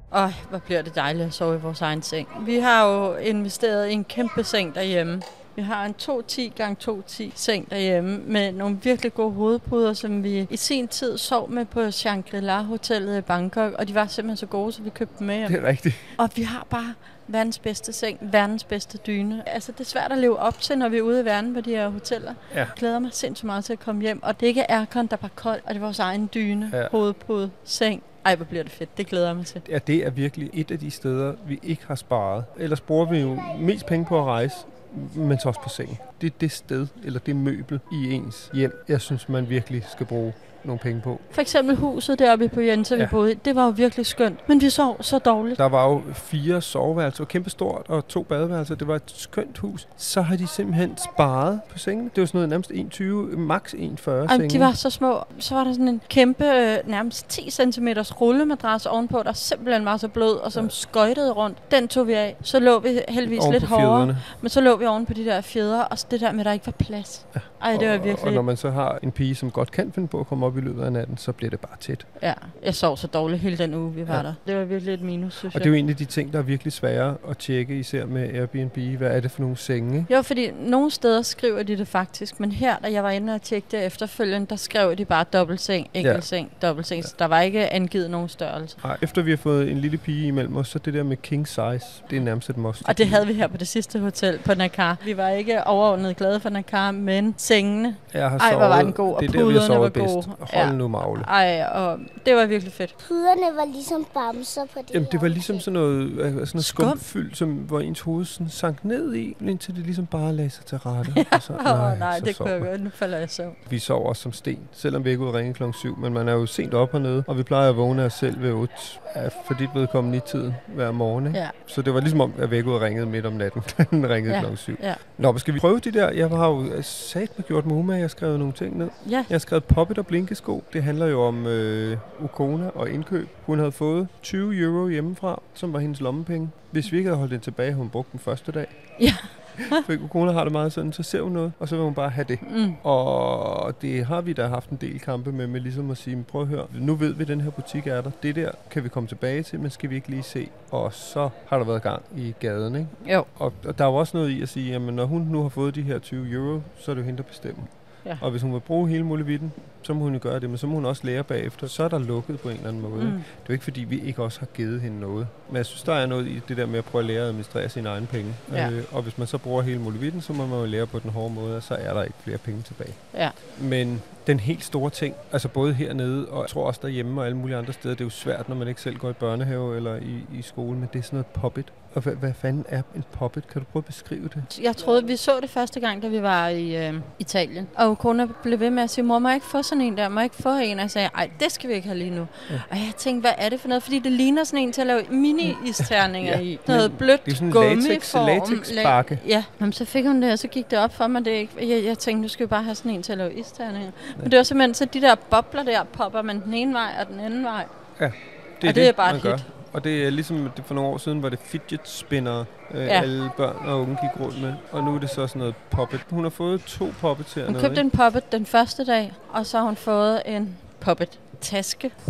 Øj, hvor bliver det dejligt at sove i vores egen seng. Vi har jo investeret i en kæmpe seng derhjemme. Vi har en 210 gange 210 seng derhjemme med nogle virkelig gode hovedpuder, som vi i sin tid sov med på Shangri-La-hotellet i Bangkok, og de var simpelthen så gode, så vi købte dem med hjem. Det er rigtigt. Og vi har bare verdens bedste seng, verdens bedste dyne. Altså, det er svært at leve op til, når vi er ude i verden på de her hoteller. Ja. Jeg glæder mig sindssygt meget til at komme hjem. Og det er ikke aircon, der er bare koldt, og det er vores egen dyne, Ja. ja. hovedpude, seng. Ej, hvor bliver det fedt. Det glæder jeg mig til. Ja, det er virkelig et af de steder, vi ikke har sparet. Ellers bruger vi jo mest penge på at rejse, men så også på sengen. Det er det sted, eller det møbel i ens hjem, jeg synes, man virkelig skal bruge nogle penge på. For eksempel huset deroppe på Jense, ja. Ja. vi boede i, det var jo virkelig skønt. Men vi sov så dårligt. Der var jo fire soveværelser, kæmpestort, og to badeværelser. Det var et skønt hus. Så har de simpelthen sparet på sengen. Det var sådan noget nærmest 1,20, max 1,40 Jamen, senge. de var så små. Så var der sådan en kæmpe, øh, nærmest 10 cm rullemadras ovenpå, der simpelthen var så blød og som Ja. ja. skøjtede rundt. Den tog vi af. Så lå vi heldigvis Oven lidt på hårdere. fjederne. Men så lå vi oven på de der fjeder, og det der med, at der ikke var plads. Ej, det var Og- Og virkelig... når man så har en pige, som godt kan finde på at komme op i løbet af natten, så bliver det bare tæt. Ja, jeg sov så dårligt hele den uge, vi var Ja. ja. der. Det var virkelig et minus, synes Og det er jo en af de ting, der er virkelig svære at tjekke, især med Airbnb. Hvad er det for nogle senge? Jo, fordi nogle steder skriver de det faktisk, men her, da jeg var inde og tjekke det efterfølgende, der skrev de bare dobbeltseng, enkeltseng, ja. dobbeltseng. Så der var ikke angivet nogen størrelse. Nej, efter vi har fået en lille pige imellem os, så det der med king size, det er nærmest et must. Og det havde vi her på det sidste hotel på Nakar. Vi var ikke overordnet glade for Nakar, men sengene. Jeg har Ej, hvor var sovet- den god, og Det er der, vi har puderne sovet var bedst. gode. Hold Ja. nu magle. Ej, og det var virkelig fedt. Puderne var ligesom bamser på det Jamen, det her var ligesom hotel. sådan noget, øh, sådan noget Skum. skumfyld, som, hvor ens hoved sådan sank ned i, indtil det ligesom bare lagde sig til rette. og så, Åh, nej, nej så det sov kunne jeg man. godt. Nu falder jeg så. Vi sover også som sten, selvom vi ikke er ude at ringe klokken 7, men man er jo sent op hernede, og vi plejer at vågne os selv ved 8, ja, for dit vedkommende i tiden hver morgen. Ikke? Ja. Så det var ligesom om, at vi ikke ud og ringede midt om natten, da den ringede Ja, klokken 7. ja. Nå, men skal vi prøve de der? Jeg har jo sat mig gjort med umage, jeg har skrevet nogle ting ned. Ja, Jeg har skrevet poppet og blinkesko. Det handler jo om øh, Ukona og indkøb. Hun havde fået 20 euro hjemmefra, som var hendes lommepenge. Hvis vi ikke havde holdt den tilbage, havde hun brugt den første dag. Ja. For Ukona har det meget sådan, så ser hun noget, og så vil hun bare have det. mm. Og det har vi da haft en del kampe med, med ligesom at sige, "Men prøv at høre, nu ved vi, at den her butik er der. Det der kan vi komme tilbage til, men skal vi ikke lige se? Og så har der været gang i gaden, ikke? jo. Og, og der er jo også noget i at sige, jamen når hun nu har fået de her 20 euro, så er det jo hende, der bestemmer. Ja. Og hvis hun vil bruge hele muligheden, så må hun jo gøre det, men så må hun også lære bagefter. Så er der lukket på en eller anden måde. Mm. Det Mm. er jo ikke fordi, vi ikke også har givet hende noget. Men jeg synes, der er noget i det der med at prøve at lære at administrere sine egne penge. Ja. Øh, og hvis man så bruger hele muligheden, så må man jo lære på den hårde måde, og så er der ikke flere penge tilbage. Ja. Men den helt store ting, altså både hernede og jeg tror også derhjemme og alle mulige andre steder, det er jo svært, når man ikke selv går i børnehave eller i, i skole, men det er sådan noget poppet. Og hvad, hvad fanden er en poppet? Kan du prøve at beskrive det? Jeg troede, vi så det første gang, da vi var i øh, Italien. Og kona blev ved med at sige, mor, må jeg ikke få sådan en der? Må jeg ikke få en? Og jeg sagde, ej, det skal vi ikke have lige nu. Ja. Ja. Og jeg tænkte, hvad er det for noget? Fordi det ligner sådan en til at lave mini-isterninger Ja, ja. i. men Noget blødt Det er sådan en gummiform. latex, lag- latexbakke. Ja, Jamen, så fik hun det, og så gik det op for mig. Det er ikke, jeg, jeg tænkte, nu skal vi bare have sådan en til at lave isterninger. Men det var simpelthen, så de der bobler der, popper man den ene vej og den anden vej. Det er, Og det er bare man et gør. hit. Og det er ligesom det for nogle år siden, var det fidget spinner, øh, ja. Ja. alle børn og unge gik rundt med. Og nu er det så sådan noget poppet. Hun har fået to poppets Hun hernede. købte ikke? en poppet den første dag, og så har hun fået en poppet-taske.